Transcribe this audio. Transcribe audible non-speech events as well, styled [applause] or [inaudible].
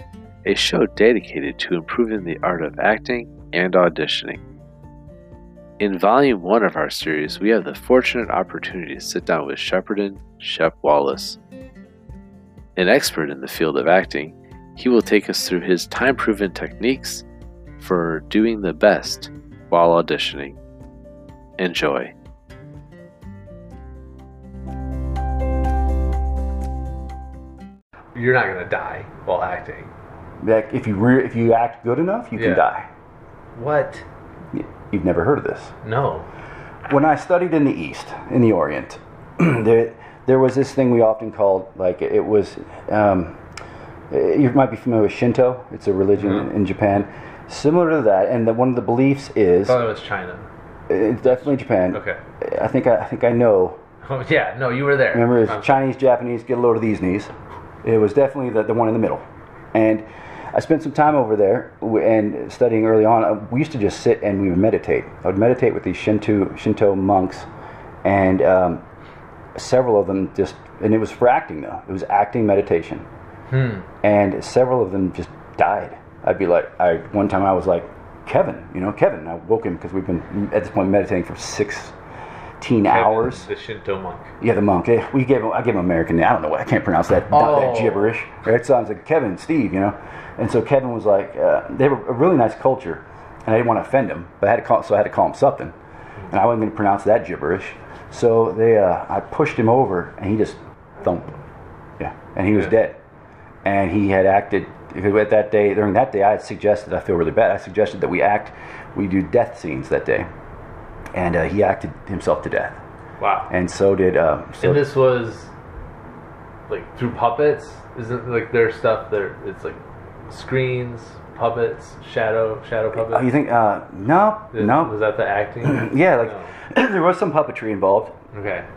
a show dedicated to improving the art of acting and auditioning. In volume one of our series, we have the fortunate opportunity to sit down with Shepparton Shep Wallace. An expert in the field of acting, he will take us through his time proven techniques for doing the best while auditioning. Enjoy. You're not gonna die while acting. Like if you re- if you act good enough, you Yeah. can die. What? You've never heard of this. No. When I studied in the East, in the Orient, [clears throat] there there was this thing we often called like it was. Um, you might be familiar with Shinto. It's a religion Mhm. in Japan, similar to that. And the, one of the beliefs is. I thought it was China. it's definitely Japan. Okay. I think I, I think I know. Oh [laughs] yeah. No, you were there. Remember, it's Um, Chinese, Japanese. Get a load of these knees. It was definitely the, the one in the middle, and I spent some time over there and studying early on. uh, We used to just sit and we would meditate. I would meditate with these Shinto Shinto monks, and um, several of them just and it was for acting though. It was acting meditation, Hmm. and several of them just died. I'd be like, I one time I was like, Kevin, you know, Kevin. I woke him because we've been at this point meditating for sixteen hours. The Shinto monk. Yeah, the monk. We gave him. I gave him American name. I don't know what. I can't pronounce that. Oh. that gibberish. Right? So I was like Kevin, Steve, you know. And so Kevin was like, uh, they were a really nice culture, and I didn't want to offend him, but I had to call. So I had to call him something, and I wasn't going to pronounce that gibberish. So they, uh, I pushed him over, and he just thumped. Yeah, and he was Yeah. dead. And he had acted because at that day, during that day, I had suggested. I feel really bad. I suggested that we act, we do death scenes that day, and uh, he acted himself to death. Wow. And so did. Um, so and this was like through puppets. Isn't like their stuff there? It's like screens, puppets, shadow, shadow puppets. Oh, you think? Uh, no, Is- no. Was that the acting? [clears throat] yeah, like [clears throat] there was some puppetry involved, Okay.